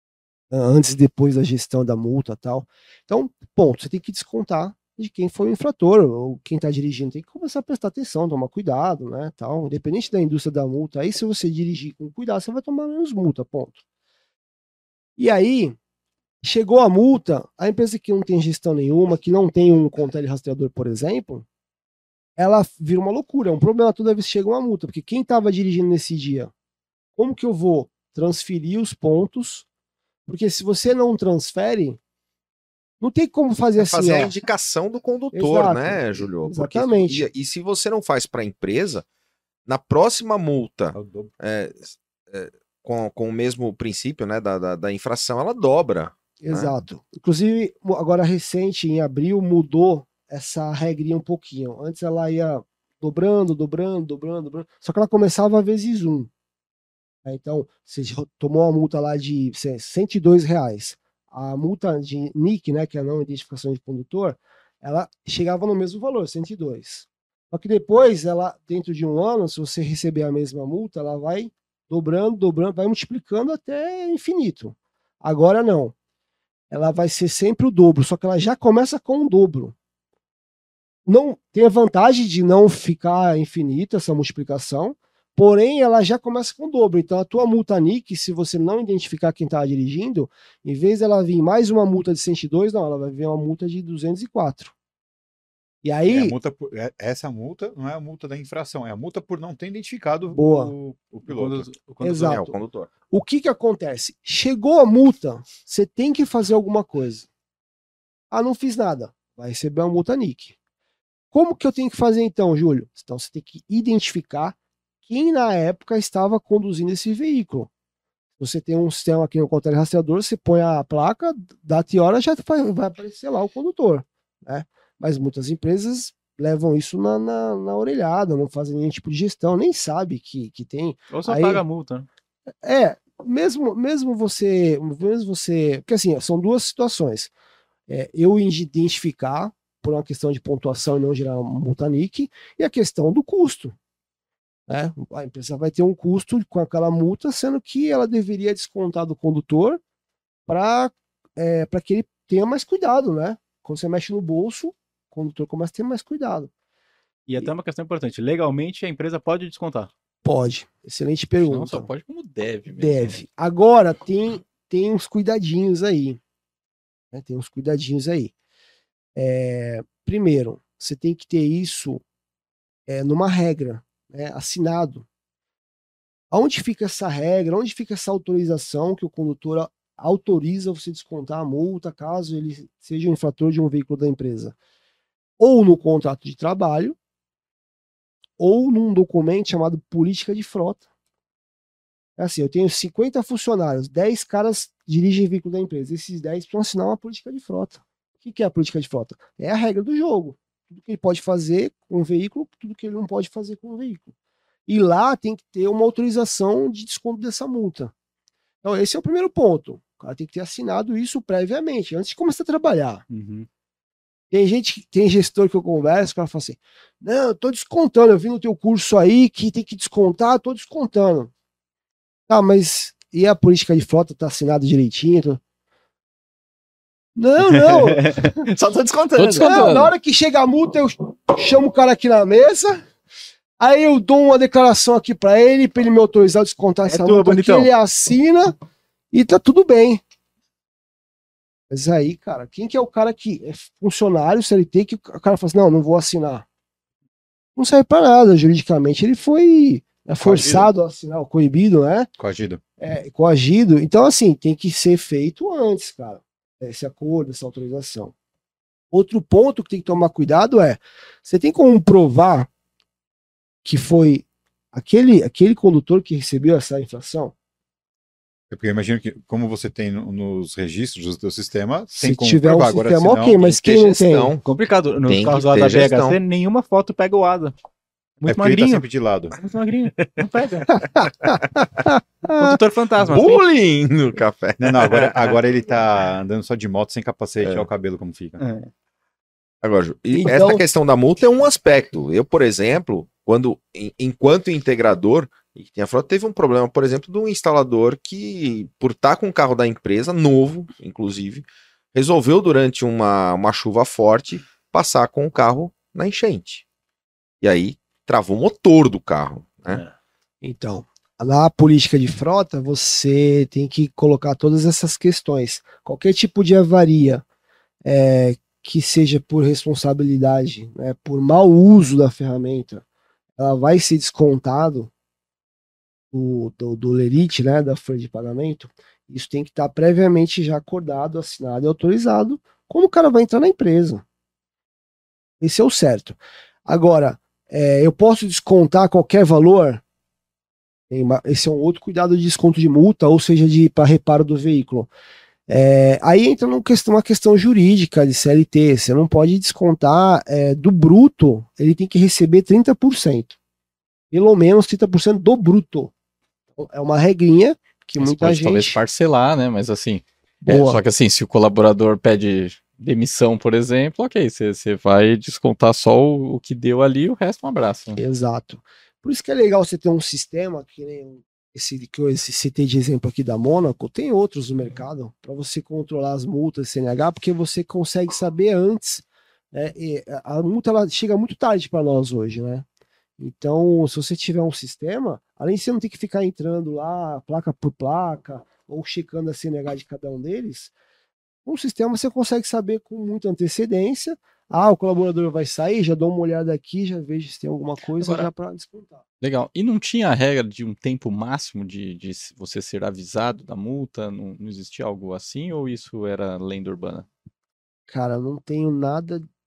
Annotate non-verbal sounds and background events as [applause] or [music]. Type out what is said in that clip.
antes e depois da gestão da multa tal. Então, ponto, você tem que descontar de quem foi o infrator, ou quem está dirigindo, tem que começar a prestar atenção, tomar cuidado, né, tal, independente da indústria da multa, aí se você dirigir com cuidado, você vai tomar menos multa, ponto. E aí, chegou a multa, a empresa que não tem gestão nenhuma, que não tem um controle rastreador, por exemplo, ela vira uma loucura, é um problema toda vez que chega uma multa, porque quem estava dirigindo nesse dia, como que eu vou transferir os pontos porque se você não transfere, não tem como fazer assim. fazer a ó. indicação do condutor, Exato. né, Júlio? Porque- Exatamente. e, e se você não faz para a empresa, na próxima multa, É é, é, com, com o mesmo princípio né, da, da, da infração, ela dobra. Exato. Inclusive, mo- agora recente, em abril, mudou essa regrinha um pouquinho. Antes ela ia dobrando, dobrando, dobrando, dobrando. Só que ela começava vezes um. Aí, Então, você tomou uma multa lá de sei, 102 reais. A multa de NIC, né, que é a não identificação de condutor, ela chegava no mesmo valor, 102. Só que depois, ela, dentro de um ano, se você receber a mesma multa, ela vai dobrando, dobrando, vai multiplicando até infinito. Agora não. Ela vai ser sempre o dobro, só que ela já começa com o dobro. Não tem a vantagem de não ficar infinita essa multiplicação, porém ela já começa com o dobro. Então a tua multa NIC, se você não identificar quem está dirigindo, em vez dela vir mais uma multa de 102, não, ela vai vir uma multa de 204. E É a aí, multa por- é- essa multa não é a multa da infração, é a multa por não ter identificado Boa. o, o piloto. Quando- quando- Exato. É, o condutor. o que que acontece? Chegou a multa, você tem que fazer alguma coisa. Ah, não fiz nada. Vai receber uma multa NIC. Como que eu tenho que fazer então, Júlio? Então você tem que identificar quem na época estava conduzindo esse veículo. Você tem um sistema aqui no controle rastreador, você põe a placa, data e hora, já vai aparecer lá o condutor. Né? Mas muitas empresas levam isso na, na, na orelhada, não fazem nenhum tipo de gestão, nem sabe que, que tem Ou só Aí- paga a multa. né? é, mesmo, mesmo você, mesmo você, porque assim, são duas situações. É, eu identificar por uma questão de pontuação e não gerar multa NIC, e a questão do custo. Né? A empresa vai ter um custo com aquela multa, sendo que ela deveria descontar do condutor para é, que ele tenha mais cuidado, né? Quando você mexe no bolso, o condutor começa a ter mais cuidado. E até uma questão importante. Legalmente, a empresa pode descontar. Pode. Excelente pergunta. Não só pode como deve mesmo. Deve. Agora tem, tem uns cuidadinhos aí. né? Tem uns cuidadinhos aí. É, primeiro, você tem que ter isso é, numa regra, né, assinado. Aonde fica essa regra? Onde fica essa autorização que o condutor autoriza você descontar a multa caso ele seja um infrator de um veículo da empresa? Ou no contrato de trabalho, ou num documento chamado política de frota É assim, eu tenho 50 funcionários, 10 caras dirigem veículo da empresa. Esses 10 precisam assinar uma política de frota. O que é a política de frota? É a regra do jogo. Tudo que ele pode fazer com o veículo, tudo que ele não pode fazer com o veículo. E lá tem que ter uma autorização de desconto dessa multa. Então, esse é o primeiro ponto. O cara tem que ter assinado isso previamente, antes de começar a trabalhar. Uhum. Tem gente, tem gestor que eu converso, o cara fala assim: Não, eu tô descontando, eu vi no teu curso aí que tem que descontar, tô descontando. Tá, mas e a política de frota tá assinada direitinho? Não, não. [laughs] Só tô descontando. Tô descontando. Não, na hora que chega a multa, eu chamo o cara aqui na mesa. Aí eu dou uma declaração aqui pra ele, pra ele me autorizar a descontar essa tua, multa aqui, ele assina e tá tudo bem. Mas aí, cara, quem que é o cara que é funcionário CLT que o cara fala assim, não, não vou assinar. Não serve pra nada, juridicamente. Ele foi é, forçado a assinar, coibido, né? Coagido. é, coagido. Então, assim, tem que ser feito antes, cara, esse acordo, essa autorização. Outro ponto que tem que tomar cuidado é: você tem como provar que foi aquele, aquele condutor que recebeu essa infração? É Porque eu imagino que, como você tem no- nos registros do teu sistema, Se tiver um. Agora, sistema, senão- ok, mas quem não tem? Complicado. Nos Tem carros lá da gestão. BHC, nenhuma foto pega o ADA. É Muito porque ele tá magrinho. sempre de lado. Muito magrinho. Não pega. [laughs] Condutor fantasma. assim. Bullying no café. Não, não, agora, [laughs] agora ele tá andando só de moto, sem capacete, É. olha o cabelo como fica. É. Agora, Ju, e Então- essa questão da multa é um aspecto. Eu, por exemplo, quando em- enquanto integrador e que tem a frota, teve um problema, por exemplo, de um instalador que, por estar com o carro da empresa, novo, inclusive, resolveu durante uma, uma chuva forte passar com o carro na enchente. E aí travou o motor do carro. Né? Então, na política de frota, você tem que colocar todas essas questões. Qualquer tipo de avaria é, que seja por responsabilidade, né, por mau uso da ferramenta, ela vai ser descontado do, do, do lerite, né, da folha de pagamento. Isso tem que estar previamente já acordado, assinado e autorizado quando o cara vai entrar na empresa. Esse é o certo. Agora, é, eu posso descontar qualquer valor? Uma- Esse é um outro cuidado de desconto de multa, ou seja, de para reparo do veículo. É, aí entra numa questão, uma questão jurídica de CLT. Você não pode descontar é, do bruto, ele tem que receber 30%. Pelo menos 30% do bruto. É uma regrinha que Você muita pode talvez gente. parcelar, né? Mas assim. é, só que assim, se o colaborador pede demissão, por exemplo, ok, você vai descontar só o, o que deu ali, o resto um abraço. né? Exato. Por isso que é legal você ter um sistema que nem esse que eu citei de exemplo aqui da Mônaco, tem outros no mercado para você controlar as multas CNH, porque você consegue saber antes. né, a multa ela chega muito tarde para nós hoje, né? Então, se você tiver um sistema, além de você não ter que ficar entrando lá placa por placa ou checando a CNH de cada um deles, um sistema você consegue saber com muita antecedência ah, o colaborador vai sair, já dou uma olhada aqui, já vejo se tem alguma coisa Agora- já para descontar. Legal. E não tinha a regra de um tempo máximo de, de se- você ser avisado da multa? Não, não existia algo assim? Ou isso era lenda urbana? Cara, eu não tenho nada